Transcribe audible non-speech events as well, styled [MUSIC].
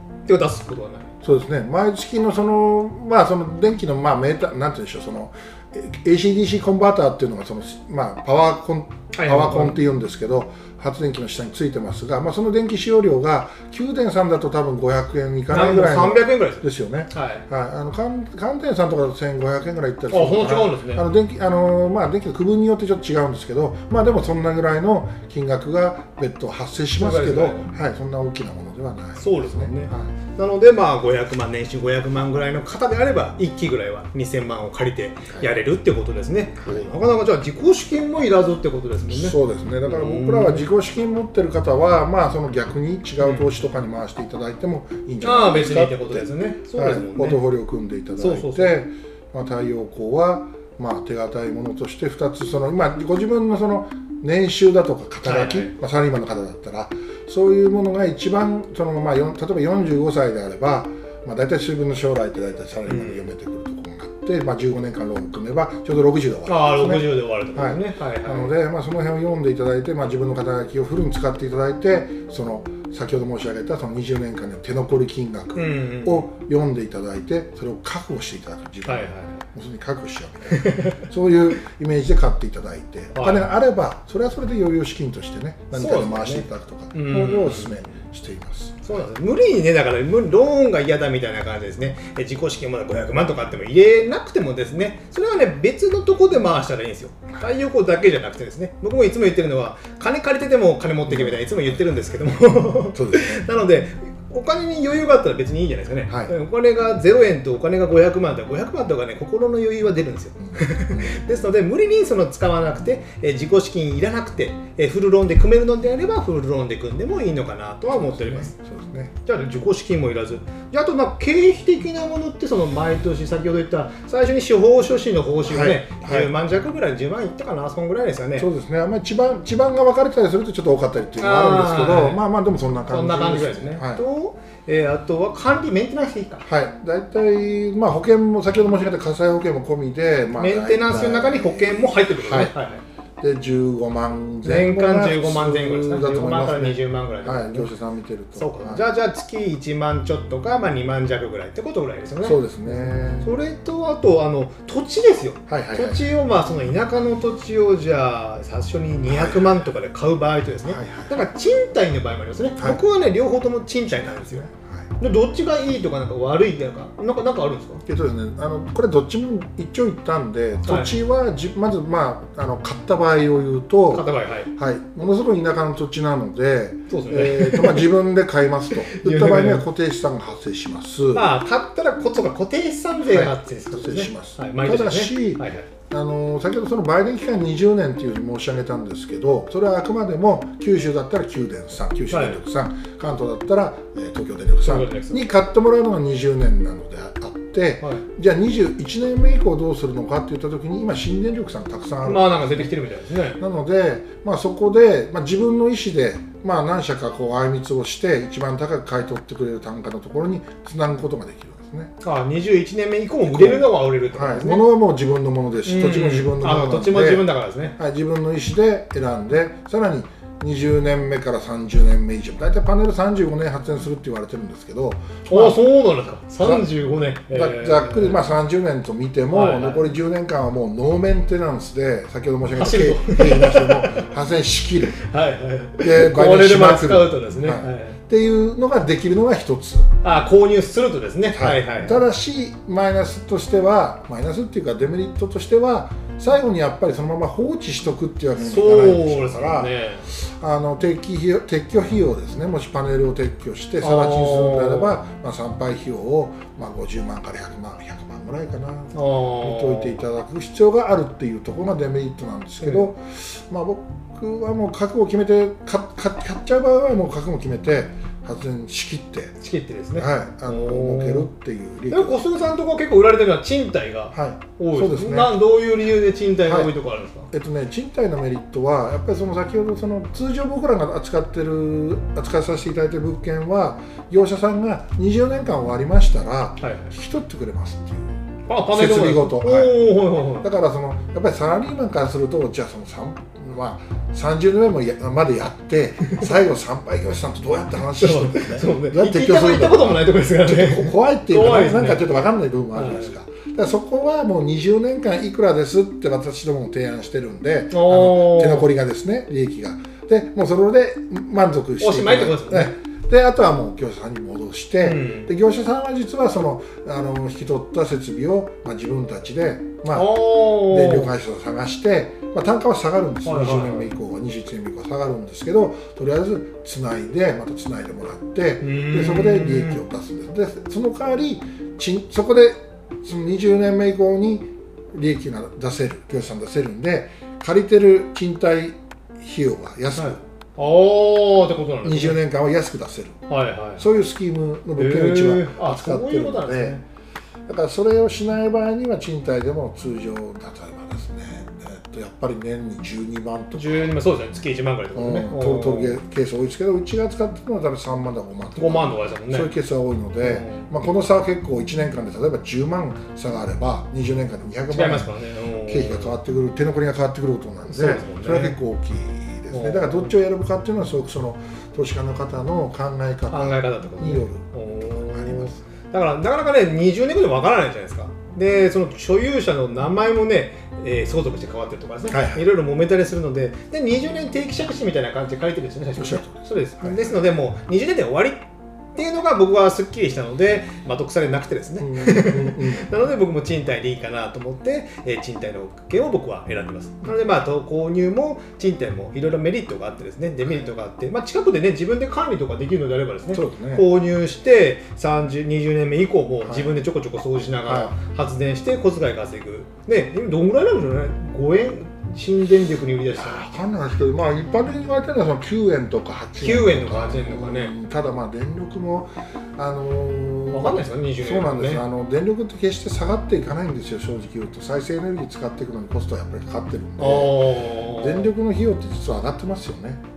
手を出すことはない。そうですね。毎月のそのまあその電気のまあメーターなんて言うんでしょうそのえ ACDC コンバーターっていうのがそのまあパワーコンはいパワーコンって言うんですけど。発電機の下についてますが、まあ、その電気使用量が9.3だと多分500円いかないぐらいなんのか300円ぐらいですよですよね。はいはい、あの寒寒天さんとかだと1500円ぐらいいったりあそんな違うんですねあの電気あのまあ電気の区分によってちょっと違うんですけど、まあでもそんなぐらいの金額が別途発生しますけそうど、ですはい、そんな大きなものではない。そうですもんねはいなのでまあ500万年収500万ぐらいの方であれば1期ぐらいは2000万を借りてやれるってことですね、はいなかなかじゃあ自己資金もいらずってことですもんねそうですねだから僕らは自己資金持ってる方は、まあ、その逆に違う投資とかに回していただいてもいいんじゃああない別ですにかってことですねそうですはい、もポんートねフォリオを組んでいただいてそうそうそまあ、太陽光は、まあ、手堅いものとして2つその、まあ、ご自分のその年収だとか肩書き、はいはいまあ、サラリーマンの方だったらそういうものが一番その、まあ、よん例えば45歳であれば、まあ、大体自分の将来って大体サラリーマンで読めてくるところがあって、まあ、15年間ローンを組めばちょうど60で終あわあるんですね。 60で終わるってことですねはいはいなので、まあ、その辺を読んでいただいて、まあ、自分の肩書きをフルに使っていただいてその先ほど申し上げたその20年間の手残り金額うんうんを読んでいただいてそれを確保していただく自分はの、いはいもうすでに確保しちゃうみたいな [LAUGHS] そういうイメージで買っていただいて、お金があればそれはそれで余裕資金としてね何かそうですでね回していただくとかそうういんうのをお勧めしています。そうなんです無理にねだから無ローンが嫌だみたいな感じですねえ自己資金まだ500万とかあっても入れなくてもですねそれはね別のとこで回したらいいんですよ太陽光だけじゃなくてですね僕もいつも言ってるのは金借りてても金持っていけみたいないつも言ってるんですけども [LAUGHS] そうですねなのでお金に余裕があったら別にいいじゃないですかね、はいお金が0円とお金が500万だ500万とかね心の余裕は出るんですよですので無理にその使わなくて、えー自己資金いらなくて、えーフルローンで組めるのであればフルローンで組んでもいいのかなとは思っておりますそうですねじゃあ自己資金もいらずであとまあ経費的なものってその毎年先ほど言った最初に司法書士の報酬ね、はいはい10万弱ぐらい10万いったかなそんぐらいですよねそうですねあんまり地盤地盤が分かれてたりするとちょっと多かったりっていうのはあるんですけどあーはいまあまあでもそんな感じそんな感じぐらいですね、はいと、えーあとは管理メンテナンス費かはい、大体、まあ、保険も先ほど申し上げた火災保険も込みで、まあ、メンテナンスの中に保険も入ってくるんですね、はいはい大体で15万前年後が間15万前後ですね普通だと15思い万まかすらね20万ぐらいではい、業者さん見てるとそうか、はいじゃあじゃあ月1万ちょっとか、まあ、2万弱ぐらいってことぐらいですよねそうですねはそれとあとあの土地ですよいはいはい土地をまあその田舎の土地をじゃあ最初に200万とかで買う場合とですね、はいはいだから賃貸の場合もありますね、はい僕はね両方とも賃貸なんですよはいでどっちがいいとかなんか悪いとかなんかなんかあるんですかえっとですね、あのこれどっちも一長一短で土地はじ、まず、まあ、あの買った場合を言うと、片場合はいはい、ものすごい田舎の土地なので、そうですよね、 [LAUGHS] えーとまあ、自分で [LAUGHS] 買いますと分で買います売った場合には固定資産が発生します、まあ買ったらこそが固定資産税が発生するんですね、はい発生しますはい、毎年ねただしはいはいあの先ほどその売電期間20年というふうに申し上げたんですけどそれはあくまでも九州だったら九電さん九州電力さん、関東だったら、えー東京電力さ東京電力さんんに買ってもらうのが20年なのであって、はいじゃあ21年目以降どうするのかっていった時に今新電力さんたくさんあるまあなんか出てきてるみたいですねなので、まあ、そこで、まあ、自分の意思で、まあ、何社かこう相みつをして一番高く買い取ってくれる単価のところにつなぐことができるんですね。ああ21年目以降も売れるのは売れるってことはでい、すね、物はもう自分のものですし、うん土地も自分のものなあので土地も自分だからですねはい、自分の意思で選んでさらに20年目から30年目以上大体パネル35年発電するって言われてるんですけど、ああそうなんですか35年ざえーざっくり、まあ、30年と見ても、はいはい残り10年間はもうノーメンテナンスで先ほど申し走上げるた経経営なしも発電しきるはいはい [LAUGHS] でこれでまあし使まくるうとですね、はいはいっていうのができるのが一つ、あ購入するとですね、はいはい、ただしマイナスとしてはマイナスっていうかデメリットとしては最後にやっぱりそのまま放置しとくっていうわけにはいかそうないでしすょうから、よねあの撤去費用撤去費用ですねもしパネルを撤去して更地にするのであればまあ、参拝費用を、まあ、50万から100万100万ぐらいかなあ見ておいーていただく必要があるっていうところがデメリットなんですけど、まあ、僕はもう覚悟を決めてかか買っちゃう場合はもう覚悟を決めて発電しきって。チケットですね、はい、あのおー儲けるっていう利で益も小菅さんのところ結構売られてるのは賃貸がはい多いそうですねなどういう理由で賃貸が多いところあるんですか、えっとね、賃貸のメリットはやっぱりその先ほどその通常僕らが扱ってる扱いさせていただいてる物件は業者さんが20年間終わりましたらはいはい引き取ってくれますっていうあパネル設備ごとおーはいはいはいだからそのやっぱりサラリーマンからするとじゃあその3、まあ、30年目もやまで [LAUGHS] やって最後参拝業者さんとどうやって話をしてんですそうねどうやって行提っ供たすこ行るんっただろこうともないところですからねこ怖いっていうか怖いなですねなんかちょっと分かんない部分もあるじゃないですか,、だからそこはもう20年間いくらですって私どもも提案してるんであのおー手残りがですね利益がでもうそれで満足しておしまいってことですよねねであとはもう業者さんに戻して、うんで業者さんは実はそのあの引き取った設備を、まあ、自分たちで、まあ、お電力ー会社を探して、まあ、単価は下がるんです、はいはい20年目以降は21年目以降は下がるんですけどとりあえずつないでまたつないでもらってーんでそこで利益を出すんですでその代わりちんそこでその20年目以降に利益が出せる業者さん出せるんで借りてる賃貸費用が安く、はいおーってことなんです20ね年間は安く出せるはいはいそういうスキームの物件を一へー番あ扱そうっているうことなんので,、ですねだからそれをしない場合には賃貸でも通常例えばですね、えっと、やっぱり年に12万とか、 12万そうですね月1万ぐらいってことうね、ん、おトートルケース多いですけどうちが使ってるのは多分3万だ5万とか5万とかですもんねそういうケースが多いので、うんまあ、この差は結構1年間で例えば10万差があれば20年間で200違い万ますからねうん経費が変わってくる手残りが変わってくることなんでそうそですもんねれは結構大きいですうねんだからどっちを選ぶかっていうのはすごくその投資家の方の考え考方え方ってことによるあありますだからなかなかね20年後でわからないじゃないですかでその所有者の名前もね、えー相続して変わってるとかですね、はいいはいろいろ揉めたりするのでで20年定期借地みたいな感じで書いてるんですよね最初おっしゃるそうです、はいですのでもう20年で終わりっていうのが僕はすっきりしたので、まあ、得されなくてですうね、んうんなので僕も賃貸でいいかなと思って、えー賃貸の物件を僕は選んでますなのでまあと購入も賃貸もいろいろメリットがあってですねデメリットがあって、まあ、近くでね自分で管理とかできるのであればですうんねそうだね。購入して30 20年目以降もい自分でちょこちょこ掃除しながはら発電して小遣い稼ぐ、ね、今どんぐらいなんでしょうね5円新電力に売り出したらわかんないですけど、まあ一般的に言われてるのはその9円とか8 9円円とか8円とかねうんただまあ電力もあのー分かんないですか20年そうなんです、ねあの電力って決して下がっていかないんですよ正直言うと再生エネルギー使っていくのにコストはやっぱりかかってるんあでー電力の費用って実は上がってますよね